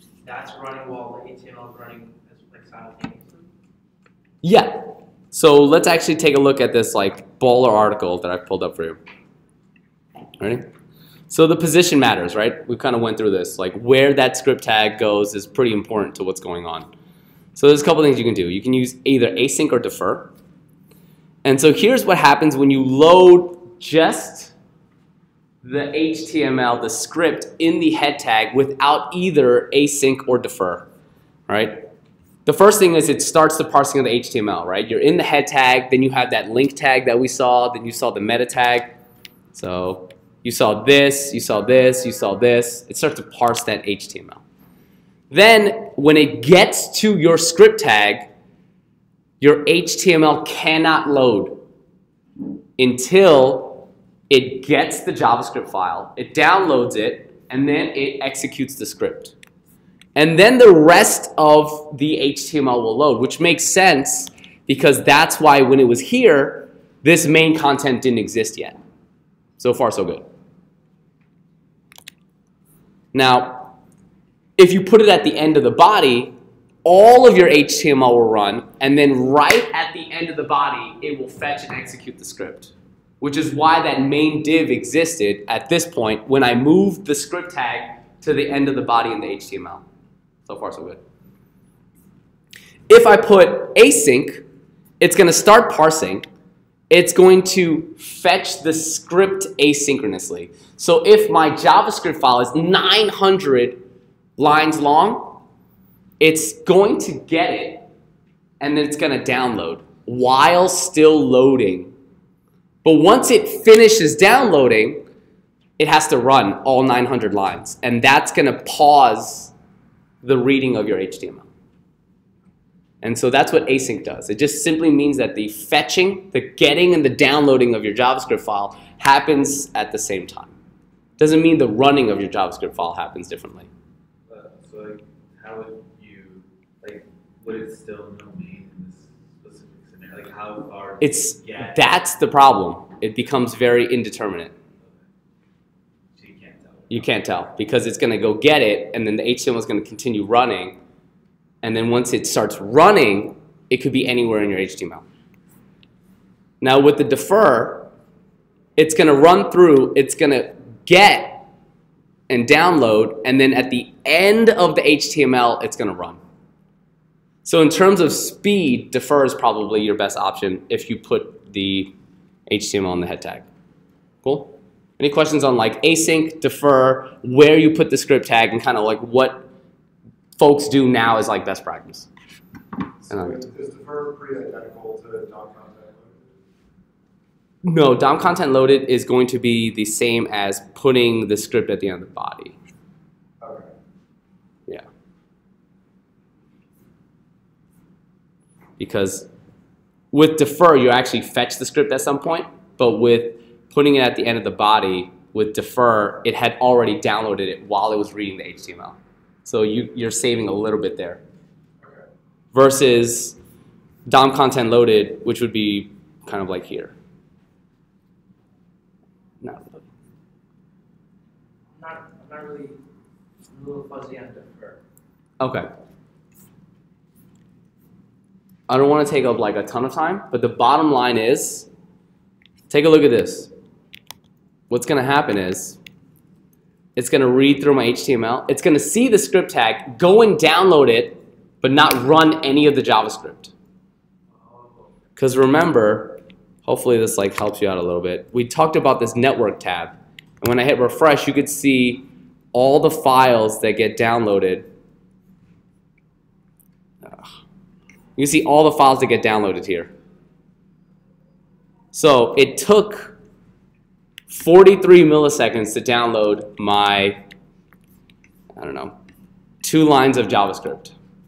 that's running while the HTML is running as like simultaneously? Yeah. So let's actually take a look at this like baller article that I pulled up for you. Ready? So the position matters, right? We kind of went through this. Like where that script tag goes is pretty important to what's going on. So there's a couple things you can do. You can use either async or defer. And so here's what happens when you load just the HTML, the script in the head tag without either async or defer, right? The first thing is it starts the parsing of the HTML, right? You're in the head tag, then you have that link tag that we saw, then you saw the meta tag. So you saw this, you saw this, you saw this. It starts to parse that HTML. Then when it gets to your script tag, your HTML cannot load until it gets the JavaScript file, it downloads it, and then it executes the script. And then the rest of the HTML will load, which makes sense because that's why when it was here, this main content didn't exist yet. So far, so good. Now, if you put it at the end of the body, all of your HTML will run, and then right at the end of the body, it will fetch and execute the script. Which is why that main div existed at this point when I moved the script tag to the end of the body in the HTML. So far, so good. If I put async, it's going to start parsing. It's going to fetch the script asynchronously. So if my JavaScript file is 900 lines long, it's going to get it and then it's going to download while still loading. But once it finishes downloading, it has to run all 900 lines. And that's going to pause the reading of your HTML. And so that's what async does. It just simply means that the fetching, the getting, and the downloading of your JavaScript file happens at the same time. Doesn't mean the running of your JavaScript file happens differently. Uh, so like, how would you, like, would it still know main in this specific scenario? Like, how far? It's get? that's the problem. It becomes very indeterminate. So you can't tell. You can't tell because it's going to go get it, and then the HTML is going to continue running, And then once it starts running, it could be anywhere in your HTML. Now with the defer, it's going to run through, it's going to get and download, and then at the end of the HTML, it's going to run. So in terms of speed, defer is probably your best option if you put the HTML in the head tag. Cool? Any questions on like async, defer, where you put the script tag, and kind of like what folks do now is like best practice? So is is defer pretty identical to DOM content? No, DOM content loaded is going to be the same as putting the script at the end of the body. Okay. Yeah. Because with defer, you actually fetch the script at some point, but with putting it at the end of the body, with defer, it had already downloaded it while it was reading the HTML. So you, you're saving a little bit there. Versus DOM content loaded, which would be kind of like here. Not really. Not, not really, a little fuzzy on defer. Okay. I don't want to take up like a ton of time, but the bottom line is take a look at this. What's going to happen is it's going to read through my HTML. It's going to see the script tag, go and download it, but not run any of the JavaScript. Because remember, hopefully this like helps you out a little bit. We talked about this network tab. And when I hit refresh, you could see all the files that get downloaded. You can see all the files that get downloaded here. So it took 43 milliseconds to download my, I don't know, two lines of JavaScript.